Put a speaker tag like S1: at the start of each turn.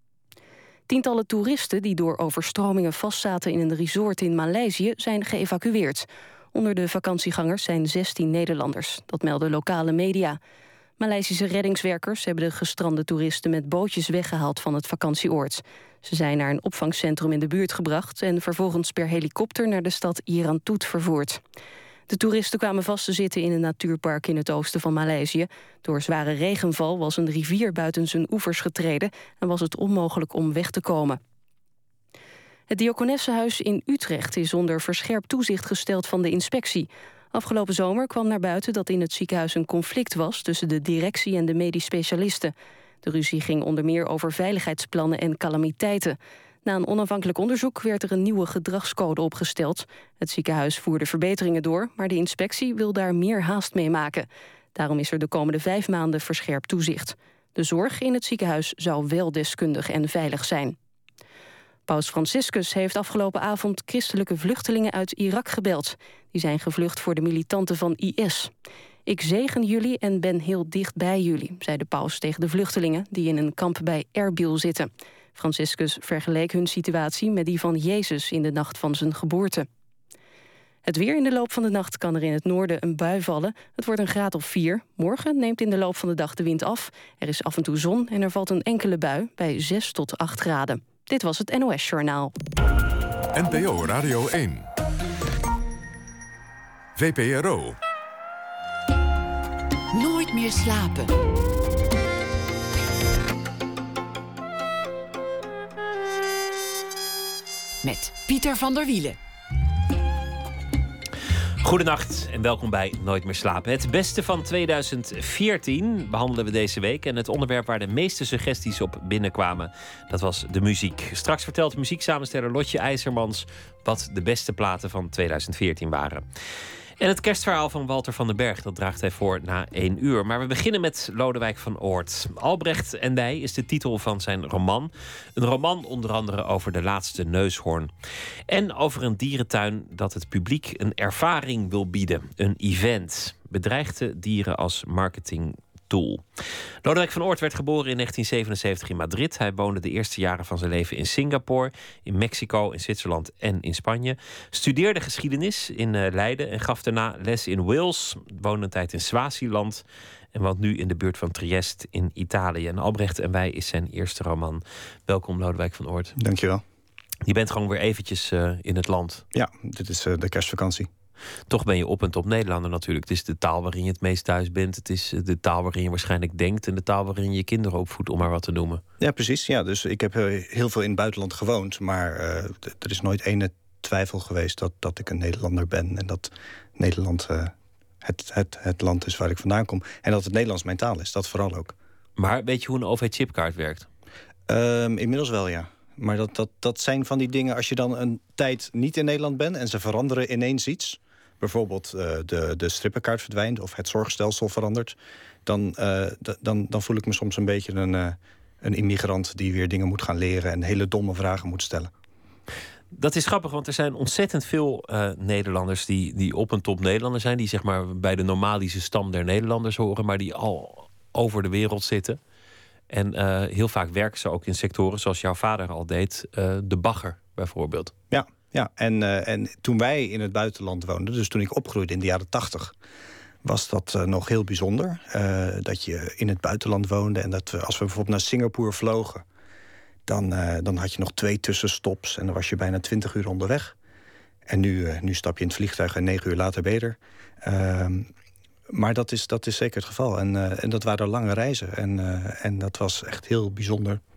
S1: Tientallen toeristen die door overstromingen vastzaten in een resort in Maleisië zijn geëvacueerd. Onder de vakantiegangers zijn 16 Nederlanders, dat melden lokale media. Maleisische reddingswerkers hebben de gestrande toeristen met bootjes weggehaald van het vakantieoord. Ze zijn naar een opvangcentrum in de buurt gebracht en vervolgens per helikopter naar de stad Irantut vervoerd. De toeristen kwamen vast te zitten in een natuurpark in het oosten van Maleisië. Door zware regenval was een rivier buiten zijn oevers getreden... en was het onmogelijk om weg te komen. Het Diakonessenhuis in Utrecht is onder verscherpt toezicht gesteld van de inspectie. Afgelopen zomer kwam naar buiten dat in het ziekenhuis een conflict was... tussen de directie en de medisch specialisten. De ruzie ging onder meer over veiligheidsplannen en calamiteiten. Na een onafhankelijk onderzoek werd er een nieuwe gedragscode opgesteld. Het ziekenhuis voerde verbeteringen door, maar de inspectie wil daar meer haast mee maken. Daarom is er de komende vijf maanden verscherpt toezicht. De zorg in het ziekenhuis zou wel deskundig en veilig zijn. Paus Franciscus heeft afgelopen avond christelijke vluchtelingen uit Irak gebeld. Die zijn gevlucht voor de militanten van IS. Ik zegen jullie en ben heel dicht bij jullie, zei de paus tegen de vluchtelingen... die in een kamp bij Erbil zitten. Franciscus vergeleek hun situatie met die van Jezus in de nacht van zijn geboorte. Het weer in de loop van de nacht kan er in het noorden een bui vallen. Het wordt een graad of 4. Morgen neemt in de loop van de dag de wind af. Er is af en toe zon en er valt een enkele bui bij 6 tot 8 graden. Dit was het NOS Journaal.
S2: NPO Radio 1. VPRO.
S3: Nooit meer slapen. Met Pieter van der Wielen.
S4: Goedenacht en welkom bij Nooit meer slapen. Het beste van 2014 behandelen we deze week. En het onderwerp waar de meeste suggesties op binnenkwamen, dat was de muziek. Straks vertelt muzieksamensteller Lotje IJzermans wat de beste platen van 2014 waren. En het kerstverhaal van Walter van den Berg, dat draagt hij voor na één uur. Maar we beginnen met Lodewijk van Oort. Albrecht en wij is de titel van zijn roman. Een roman onder andere over de laatste neushoorn. En over een dierentuin dat het publiek een ervaring wil bieden. Een event. Bedreigde dieren als marketing Tool. Lodewijk van Oort werd geboren in 1977 in Madrid. Hij woonde de eerste jaren van zijn leven in Singapore, in Mexico, in Zwitserland en in Spanje. Studeerde geschiedenis in uh, Leiden en gaf daarna les in Wales. Woonde een tijd in Swaziland en woont nu in de buurt van Trieste in Italië. En Albrecht en wij is zijn eerste roman. Welkom Lodewijk van Oort.
S5: Dankjewel.
S4: Je bent gewoon weer eventjes uh, in het land.
S5: Ja, dit is uh, de kerstvakantie.
S4: Toch ben je op en top Nederlander natuurlijk. Het is de taal waarin je het meest thuis bent. Het is de taal waarin je waarschijnlijk denkt. En de taal waarin je je kinderen opvoedt, om maar wat te noemen.
S5: Ja, precies. Ja, dus ik heb heel veel in het buitenland gewoond. Maar uh, er is nooit ene twijfel geweest dat, dat ik een Nederlander ben. En dat Nederland uh, het, het, het land is waar ik vandaan kom. En dat het Nederlands mijn taal is. Dat vooral ook.
S4: Maar weet je hoe een OV-chipkaart werkt?
S5: Um, inmiddels wel, ja. Maar dat, dat, dat zijn van die dingen, als je dan een tijd niet in Nederland bent... en ze veranderen ineens iets bijvoorbeeld uh, de, de strippenkaart verdwijnt of het zorgstelsel verandert, dan, uh, dan, dan voel ik me soms een beetje een, uh, een immigrant die weer dingen moet gaan leren en hele domme vragen moet stellen.
S4: Dat is grappig, want er zijn ontzettend veel Nederlanders die, die op een top Nederlander zijn, die zeg maar bij de normalische stam der Nederlanders horen, maar die al over de wereld zitten. En heel vaak werken ze ook in sectoren zoals jouw vader al deed, de bagger bijvoorbeeld.
S5: Ja, ja, en, uh, en toen wij in het buitenland woonden, dus toen ik opgroeide in de jaren tachtig, was dat uh, nog heel bijzonder. Uh, dat je in het buitenland woonde en dat als we bijvoorbeeld naar Singapore vlogen, dan, dan had je nog twee tussenstops en dan was je bijna twintig uur onderweg. En nu, nu stap je in het vliegtuig en negen uur later ben je er. Ehm, maar dat is, dat is zeker het geval. En, en dat waren lange reizen. En, en dat was echt heel bijzonder.